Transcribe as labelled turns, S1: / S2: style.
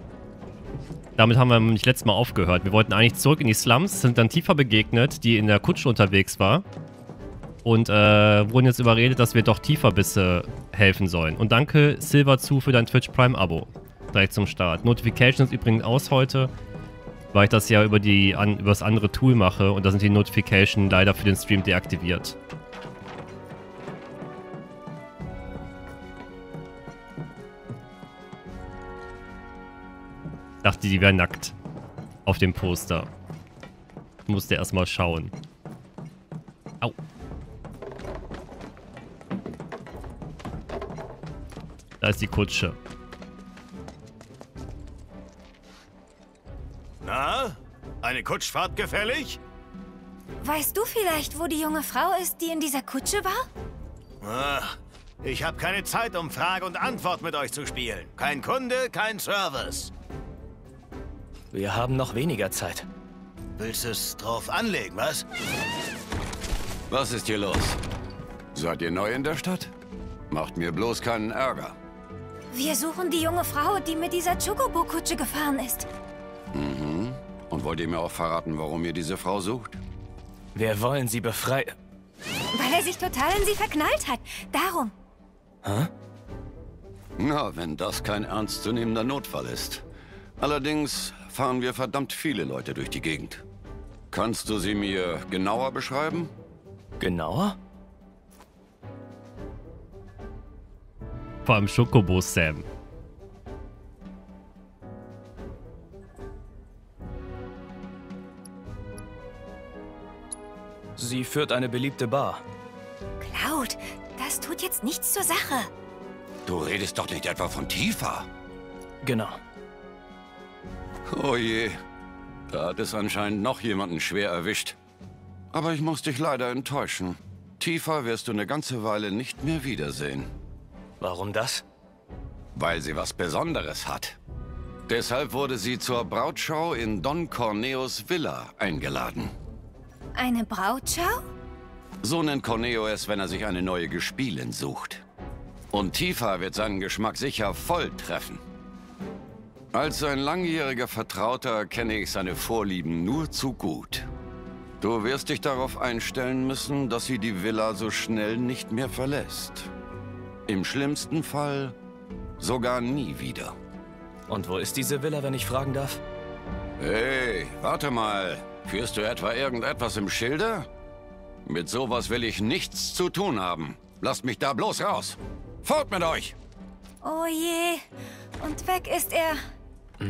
S1: Damit haben wir nämlich letztes Mal aufgehört. Wir wollten eigentlich zurück in die Slums, sind dann Tiefer begegnet, die in der Kutsche unterwegs war. Und äh, wurden jetzt überredet, dass wir doch Tieferbisse helfen sollen. Und danke Silver zu für dein Twitch Prime Abo. Direkt zum Start. Notifications übrigens aus heute, weil ich das ja über, die, an, über das andere Tool mache. Und da sind die Notifications leider für den Stream deaktiviert. Dachte, die wäre nackt. Auf dem Poster. Musste erstmal schauen. Au. Da ist die Kutsche.
S2: Na? Eine Kutschfahrt gefällig?
S3: Weißt du vielleicht, wo die junge Frau ist, die in dieser Kutsche war?
S2: Ach, ich habe keine Zeit, um Frage und Antwort mit euch zu spielen. Kein Kunde, kein Service.
S4: Wir haben noch weniger Zeit.
S2: Willst es drauf anlegen, was?
S5: Was ist hier los? Seid ihr neu in der Stadt? Macht mir bloß keinen Ärger.
S3: Wir suchen die junge Frau, die mit dieser Chocobo-Kutsche gefahren ist.
S5: Mhm. Und wollt ihr mir auch verraten, warum ihr diese Frau sucht?
S4: Wir wollen sie befreien.
S3: Weil er sich total in sie verknallt hat. Darum.
S4: Hä?
S5: Na, wenn das kein ernstzunehmender Notfall ist. Allerdings fahren wir verdammt viele Leute durch die Gegend. Kannst du sie mir genauer beschreiben?
S4: Genauer?
S1: Vor allem Schokobo Sam.
S4: Sie führt eine beliebte Bar.
S3: Cloud, das tut jetzt nichts zur Sache.
S5: Du redest doch nicht etwa von Tifa.
S4: Genau.
S5: Oh je. Da hat es anscheinend noch jemanden schwer erwischt. Aber ich muss dich leider enttäuschen. Tifa wirst du eine ganze Weile nicht mehr wiedersehen.
S4: Warum das?
S5: Weil sie was Besonderes hat. Deshalb wurde sie zur Brautschau in Don Corneos Villa eingeladen.
S3: Eine Brautschau?
S5: So nennt Corneo es, wenn er sich eine neue Gespielin sucht. Und Tifa wird seinen Geschmack sicher voll treffen. Als sein langjähriger Vertrauter kenne ich seine Vorlieben nur zu gut. Du wirst dich darauf einstellen müssen, dass sie die Villa so schnell nicht mehr verlässt. Im schlimmsten Fall sogar nie wieder.
S4: Und wo ist diese Villa, wenn ich fragen darf?
S5: Hey, warte mal. Führst du etwa irgendetwas im Schilde? Mit sowas will ich nichts zu tun haben. Lasst mich da bloß raus. Fort mit euch!
S3: Oh je. Und weg ist er.